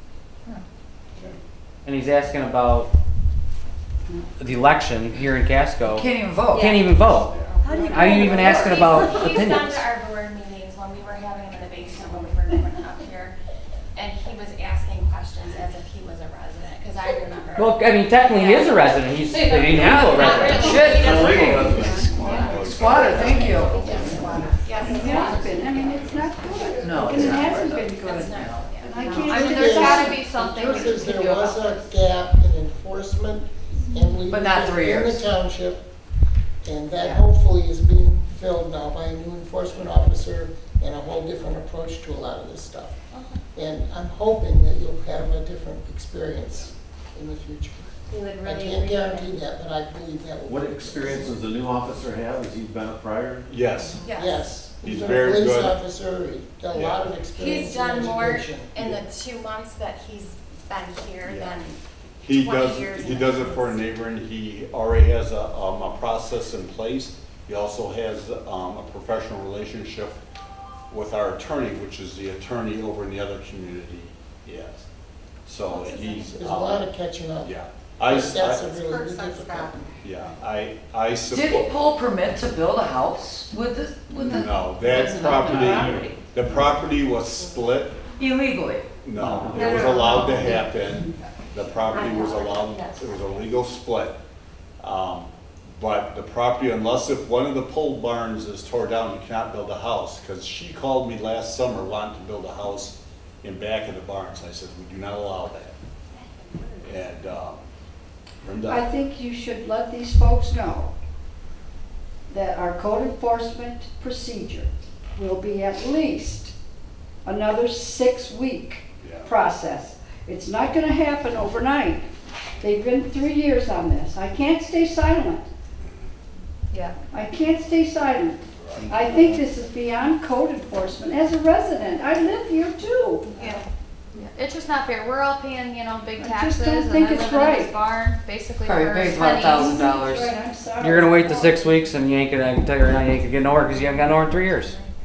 Yeah. Okay. And he's asking about the election here in Casco. Can't even vote. Can't even vote. Yeah. How do you? Are you even asking about He's- He's gone opinions? to our board meetings when we were having them in the basement when we were going up here, and he was asking questions as if he was a resident, because I remember. Well, I mean, technically he is a resident. He's an illegal Not really. resident. Shit. He doesn't- Illegal residents. Squatter, thank you. Yes, It it's has not. been, I mean, it's not good. No, And it's it not hasn't been It's good. not, yeah. And I I can't mean, do there's gotta this. be something we Truth can is, do there about was a this. gap in enforcement and legal But not three in the years. township. And Yeah. that hopefully is being filled now by a new enforcement officer and a whole different approach to a lot of this stuff. And I'm hoping that you'll have a different experience in the future. We would I really can't agree with guarantee that, but I believe that will. What experience does the new officer have? Has he been a prior? Yes, Yes. He's been a very Police good. officer, he's got a lot of He's experience in done more education. in the two months that he's been here Yeah. than he 20 does, years he in does the it for a business. neighbor and he already has a, um, a process in place. He also has, um, a professional relationship with our attorney, which is the attorney over in the other community, yes. So What's his name? he's, There's a lot um, of catching up. yeah, I, That's a I, really Kirk's good on difficulty. Scott. yeah, I, I Did he support, pull permit to build a house with the, with the, no, that property, the property was split illegally? No, it was allowed to happen. The property was allowed, it was a legal split. Um, But the property, unless if one of the pole barns is tore down, you cannot build a house. Because she called me last summer wanting to build a house in back of the barns. I said, we do not allow that. And um, I Brenda, think you should let these folks know that our code enforcement procedure will be at least another six-week Yeah. process. It's not gonna happen overnight. They've been three years on this. I can't stay silent. Yeah. I can't stay silent. I think this is beyond code enforcement. As a resident, I live here too. It's just not fair. We're all paying, you know, big I just taxes don't and I think live in it's this right. barn, basically All right, we're pays about a spending- thousand dollars. Right, I'm sorry. You're gonna wait the six weeks and you ain't gonna, I can tell you right now, you ain't gonna get nowhere because you haven't got nowhere in three years.